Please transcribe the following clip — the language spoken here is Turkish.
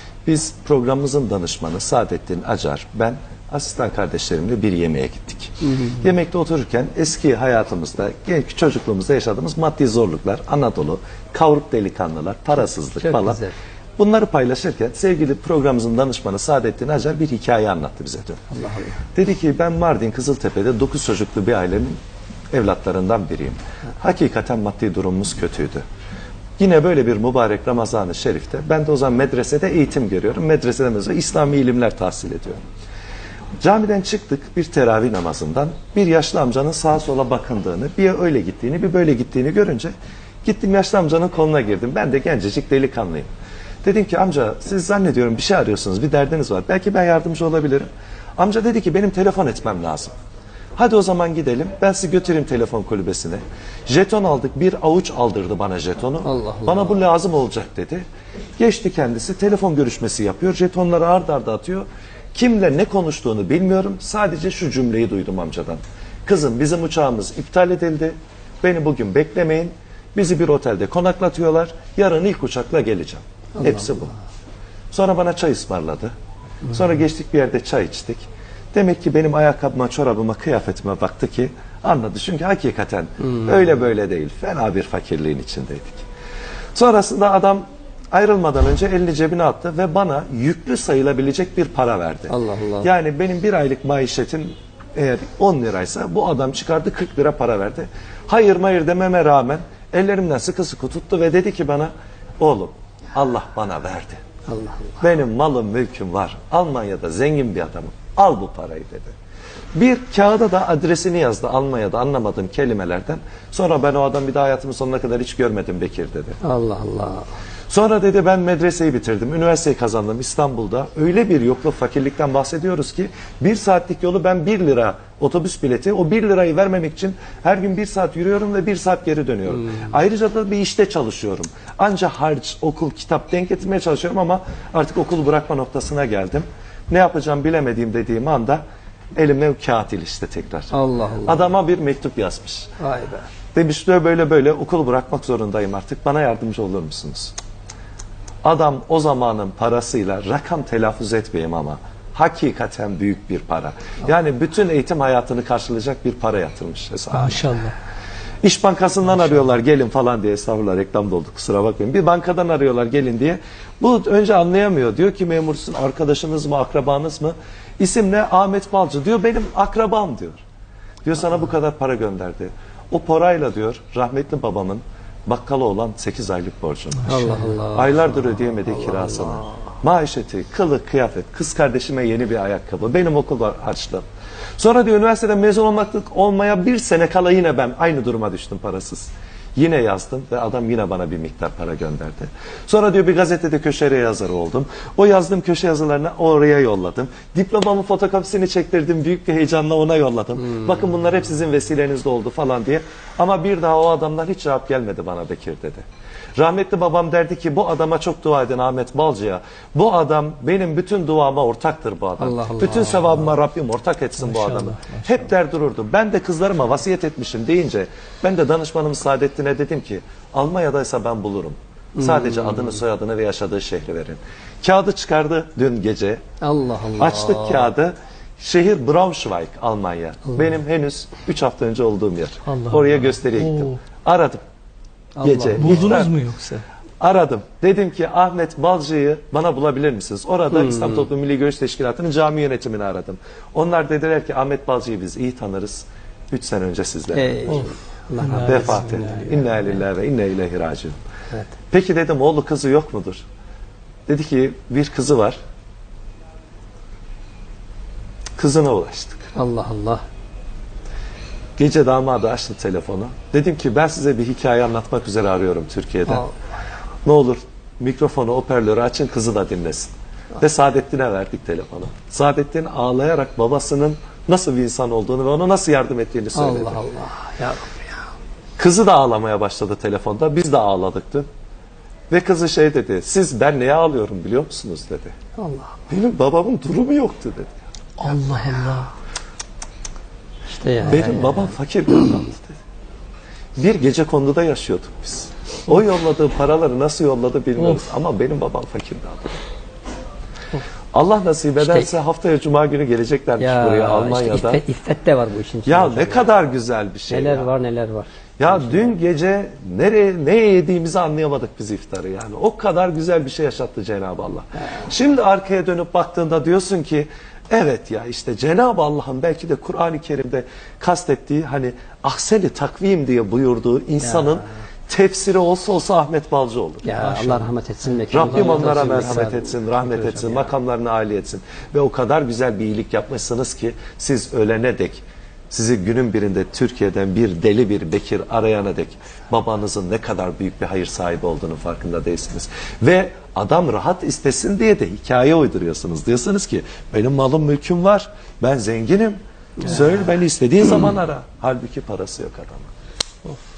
biz programımızın danışmanı Saadettin Acar, ben asistan kardeşlerimle bir yemeğe gittik. Yemekte otururken eski hayatımızda, genç çocukluğumuzda yaşadığımız maddi zorluklar, Anadolu, kavruk delikanlılar, parasızlık Çok falan. güzel. Bunları paylaşırken sevgili programımızın danışmanı Saadettin Acar bir hikaye anlattı bize dün. Allah Allah. Dedi ki ben Mardin Kızıltepe'de 9 çocuklu bir ailenin evlatlarından biriyim. Hakikaten maddi durumumuz kötüydü. Yine böyle bir mübarek Ramazan-ı Şerif'te ben de o zaman medresede eğitim görüyorum. Medresede mesela İslami ilimler tahsil ediyorum. Camiden çıktık bir teravih namazından. Bir yaşlı amcanın sağa sola bakındığını, bir öyle gittiğini, bir böyle gittiğini görünce gittim yaşlı amcanın koluna girdim. Ben de gencecik delikanlıyım. Dedim ki amca siz zannediyorum bir şey arıyorsunuz, bir derdiniz var. Belki ben yardımcı olabilirim. Amca dedi ki benim telefon etmem lazım. Hadi o zaman gidelim. Ben sizi götüreyim telefon kulübesine. Jeton aldık. Bir avuç aldırdı bana jetonu. Allah Allah. Bana bu lazım olacak dedi. Geçti kendisi. Telefon görüşmesi yapıyor. Jetonları ard arda atıyor. Kimle ne konuştuğunu bilmiyorum. Sadece şu cümleyi duydum amcadan. Kızım bizim uçağımız iptal edildi. Beni bugün beklemeyin. Bizi bir otelde konaklatıyorlar. Yarın ilk uçakla geleceğim. Hepsi bu. Sonra bana çay ısmarladı. Sonra geçtik bir yerde çay içtik. Demek ki benim ayakkabıma, çorabıma, kıyafetime baktı ki anladı. Çünkü hakikaten öyle böyle değil. Fena bir fakirliğin içindeydik. Sonrasında adam ayrılmadan önce elini cebine attı ve bana yüklü sayılabilecek bir para verdi. Allah Allah. Yani benim bir aylık maişetim eğer 10 liraysa bu adam çıkardı 40 lira para verdi. Hayır hayır dememe rağmen ellerimden sıkı sıkı tuttu ve dedi ki bana oğlum Allah bana verdi. Allah Allah. Benim malım mülküm var. Almanya'da zengin bir adamım. Al bu parayı dedi. Bir kağıda da adresini yazdı Almanya'da anlamadığım kelimelerden. Sonra ben o adamı bir daha hayatımın sonuna kadar hiç görmedim Bekir dedi. Allah Allah. Sonra dedi ben medreseyi bitirdim. Üniversiteyi kazandım İstanbul'da. Öyle bir yokluk fakirlikten bahsediyoruz ki bir saatlik yolu ben bir lira otobüs bileti o bir lirayı vermemek için her gün bir saat yürüyorum ve bir saat geri dönüyorum. Ayrıca da bir işte çalışıyorum. Anca harç, okul, kitap denk getirmeye çalışıyorum ama artık okulu bırakma noktasına geldim. Ne yapacağım bilemediğim dediğim anda elime kağıt ilişti tekrar. Allah Allah. Adama bir mektup yazmış. Vay be. Demiş böyle böyle okulu bırakmak zorundayım artık. Bana yardımcı olur musunuz? Adam o zamanın parasıyla rakam telaffuz etmeyeyim ama hakikaten büyük bir para. Yani bütün eğitim hayatını karşılayacak bir para yatırmış hesabına. Maşallah. İş Bankası'ndan arıyorlar gelin falan diye estağfurullah reklamda oldu kusura bakmayın. Bir bankadan arıyorlar gelin diye. Bu önce anlayamıyor. Diyor ki memursun arkadaşınız mı akrabanız mı? İsim ne? Ahmet Balcı. Diyor benim akrabam diyor. Diyor sana bu kadar para gönderdi. O parayla diyor rahmetli babamın bakkala olan 8 aylık borcunu. Allah Allah. Aylardır ödeyemediği kirasını. Maişeti, kılık, kıyafet, kız kardeşime yeni bir ayakkabı, benim okul harçlığım. Sonra diyor üniversiteden mezun olmaklık olmaya bir sene kala yine ben aynı duruma düştüm parasız. Yine yazdım ve adam yine bana bir miktar para gönderdi. Sonra diyor bir gazetede köşe yazarı oldum. O yazdığım köşe yazılarını oraya yolladım. Diplomamın fotokopisini çektirdim. Büyük bir heyecanla ona yolladım. Bakın bunlar hep sizin vesilenizde oldu falan diye. Ama bir daha o adamdan hiç cevap gelmedi bana Bekir dedi. Rahmetli babam derdi ki bu adama çok dua edin Ahmet Balcı'ya. Bu adam benim bütün duama ortaktır bu adam. Allah Allah. Bütün sevabıma Rabbim ortak etsin bu adamı. Hep der dururdu. Ben de kızlarıma vasiyet etmişim deyince ben de danışmanım Saadettin'e dedim ki Almanya'daysa ben bulurum. Sadece adını soyadını ve yaşadığı şehri verin. Kağıdı çıkardı dün gece. Allah Allah. Açtık kağıdı. Şehir Braunschweig, Almanya. Benim henüz 3 hafta önce olduğum yer. Allah Oraya Allah. gösteriye gittim. Oo. Aradım. Allah. Gece. Buldunuz mu yoksa? Aradım. Dedim ki Ahmet Balcı'yı bana bulabilir misiniz? Orada İslam Toplum Milli Görüş Teşkilatı'nın cami yönetimini aradım. Onlar dediler ki Ahmet Balcı'yı biz iyi tanırız. 3 sene önce. Allah rahmet vefat etti. İnna lillahi ve inne ileyhi raciun. Evet. Peki dedim oğlu kızı yok mudur? Dedi ki bir kızı var. Kızına ulaştık. Allah Allah. Gece damadı açtı telefonu. Dedim ki ben size bir hikaye anlatmak üzere arıyorum Türkiye'den. Ne olur mikrofonu, hoparlörü açın kızı da dinlesin. Ve Saadettin'e verdik telefonu. Saadettin ağlayarak babasının nasıl bir insan olduğunu ve ona nasıl yardım ettiğini söyledi. Allah Allah. Ya. Kızı da ağlamaya başladı telefonda. Biz de ağladık dün. Ve kızı şey dedi. Siz ben neye ağlıyorum biliyor musunuz dedi. Allah. Benim babamın durumu yoktu dedi. Allah Allah. İşte ya. Benim ya. babam fakir bir adamdı dedi. Bir gece konduda yaşıyorduk biz. O yolladığı paraları nasıl yolladı bilmiyoruz. Of. Ama benim babam fakirdi abi. Allah nasip ederse haftaya cuma günü geleceklermiş Ya buraya işte Almanya'da. iffet, iffet de var bu işin içinde. ya ne kadar güzel bir şey. Neler ya. var neler var. Ya dün gece nereye ne yediğimizi anlayamadık biz iftarı yani. O kadar güzel bir şey yaşattı Cenab-ı Allah. Şimdi arkaya dönüp baktığında diyorsun ki evet ya işte Cenab-ı Allah'ın belki de Kur'an-ı Kerim'de kastettiği hani ahseni takvim diye buyurduğu insanın tefsiri olsa olsa Ahmet Balcı olur. Ya Allah rahmet etsin. Rabbim onlara merhamet etsin, rahmet etsin, ya. makamlarını âli etsin. Ve o kadar güzel bir iyilik yapmışsınız ki siz ölene dek, sizi günün birinde Türkiye'den bir deli bir Bekir arayana dek babanızın ne kadar büyük bir hayır sahibi olduğunu farkında değilsiniz. Ve adam rahat istesin diye de hikaye uyduruyorsunuz. Diyorsunuz ki benim malım mülküm var, ben zenginim. Söyle beni istediğin zaman ara. Halbuki parası yok adamın.